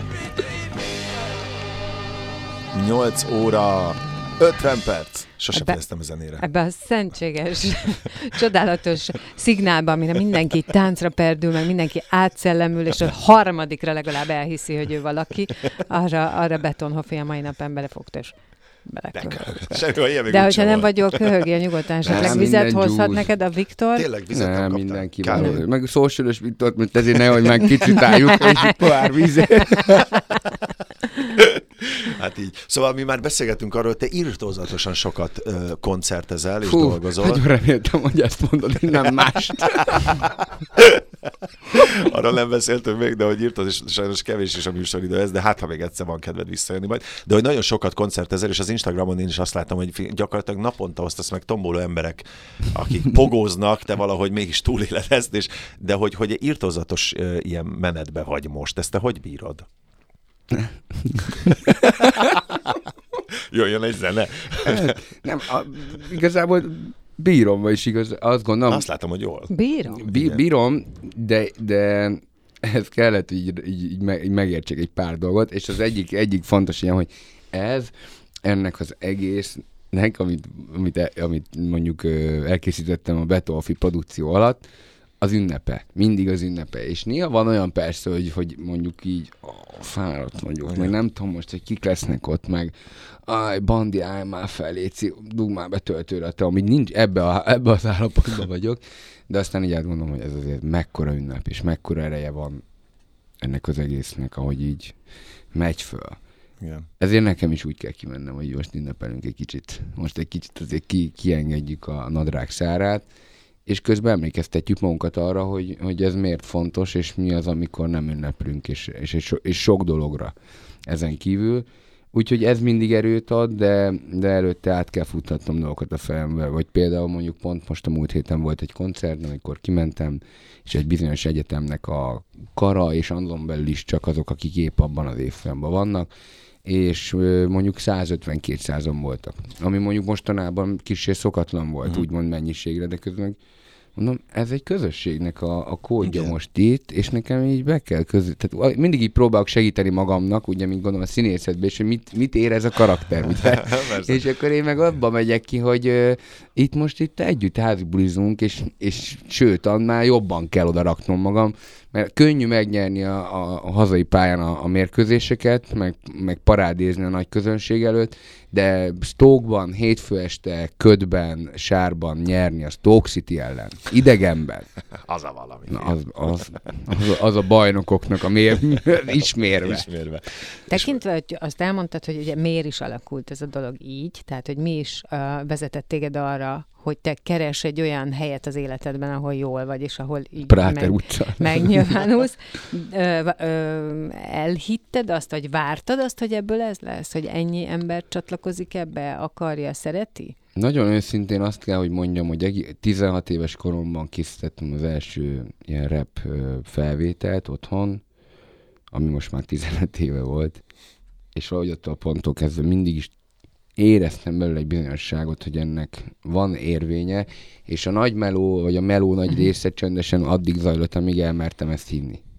8 óra 50 perc. Sose Ebbe- a zenére. Ebbe a szentséges, csodálatos szignálba, amire mindenki táncra perdül, meg mindenki átszellemül, és a harmadikra legalább elhiszi, hogy ő valaki, arra, arra Betonhoffi a mai napon belefogta, és még De hogyha nem vagyok, köhögjél nyugodtan, esetleg vizet hozhat neked a Viktor. Tényleg vizet nem, Nem, mindenki. Meg szósülös Viktort, mint ezért nehogy meg kicitáljuk egy pár vizet. Hát így. Szóval mi már beszélgetünk arról, hogy te írtózatosan sokat ö, koncertezel és Fú, dolgozol. nagyon reméltem, hogy ezt mondod, nem mást. Arról nem beszéltünk még, de hogy írtad, és sajnos kevés is a műsoridő ez, de hát ha még egyszer van kedved visszajönni majd. De hogy nagyon sokat koncertezel, és az Instagramon én is azt látom, hogy gyakorlatilag naponta osztasz meg tomboló emberek, akik pogóznak, te valahogy mégis túléled ezt, és, de hogy, hogy írtózatos ö, ilyen menetbe vagy most, ezt te hogy bírod? Jöjjön egy zene. Nem, a, igazából bírom, vagyis igaz, azt gondolom, Azt látom, hogy jól. Bírom. Bí- bírom, de, de ez kellett így, így, így, meg, így megértsek egy pár dolgot, és az egyik, egyik fontos ilyen, hogy ez ennek az egésznek, amit, amit, e- amit mondjuk elkészítettem a Betolfi produkció alatt, az ünnepe. Mindig az ünnepe. És néha van olyan persze, hogy, hogy mondjuk így ó, fáradt vagyok, meg nem tudom most, hogy kik lesznek ott, meg Aj, Bandi, állj már fel, Léci, dugd már be töltőre, te amíg nincs, ebbe, a, ebbe az állapotban vagyok, de aztán így átgondolom, hogy ez azért mekkora ünnep, és mekkora ereje van ennek az egésznek, ahogy így megy föl. Igen. Ezért nekem is úgy kell kimennem, hogy most ünnepelünk egy kicsit. Most egy kicsit azért ki, kiengedjük a nadrág szárát, és közben emlékeztetjük magunkat arra, hogy, hogy ez miért fontos, és mi az, amikor nem ünneplünk, és, és, és, és sok dologra ezen kívül. Úgyhogy ez mindig erőt ad, de, de előtte át kell futtatnom dolgokat a fejembe. Vagy például mondjuk pont most a múlt héten volt egy koncert, amikor kimentem, és egy bizonyos egyetemnek a kara, és azon belül is csak azok, akik épp abban az évfolyamban vannak, és mondjuk 150-200-on voltak. Ami mondjuk mostanában kicsi szokatlan volt, mm. úgymond mennyiségre, de közben mondom, ez egy közösségnek a, a kódja Igen. most itt, és nekem így be kell között. Tehát mindig így próbálok segíteni magamnak, ugye, mint gondolom a színészetben, és hogy mit, mit ér ez a karakter. Ugye? És akkor én meg abba megyek ki, hogy itt most itt együtt házibulizunk, és, és sőt, annál jobban kell oda raknom magam, mert könnyű megnyerni a, a, a hazai pályán a, a mérkőzéseket, meg, meg parádézni a nagy közönség előtt, de Stoke-ban, hétfő este, ködben, sárban nyerni a Stoke City ellen, idegenben, Az a valami. na az, az, az, az a bajnokoknak a mér, ismérve. Ismérve. Tekintve, hogy azt elmondtad, hogy ugye miért is alakult ez a dolog így, tehát hogy mi is uh, vezetett téged arra, hogy te keres egy olyan helyet az életedben, ahol jól vagy, és ahol így Práter meg, utca. megnyilvánulsz. Ö, ö, elhitted azt, vagy vártad azt, hogy ebből ez lesz, hogy ennyi ember csatlakozik ebbe, akarja, szereti? Nagyon őszintén azt kell, hogy mondjam, hogy egi- 16 éves koromban készítettem az első ilyen rap felvételt otthon, ami most már 15 éve volt, és valahogy attól a ponttól kezdve mindig is éreztem belőle egy bizonyosságot, hogy ennek van érvénye, és a nagy meló, vagy a meló nagy része csöndesen addig zajlott, amíg elmertem ezt hinni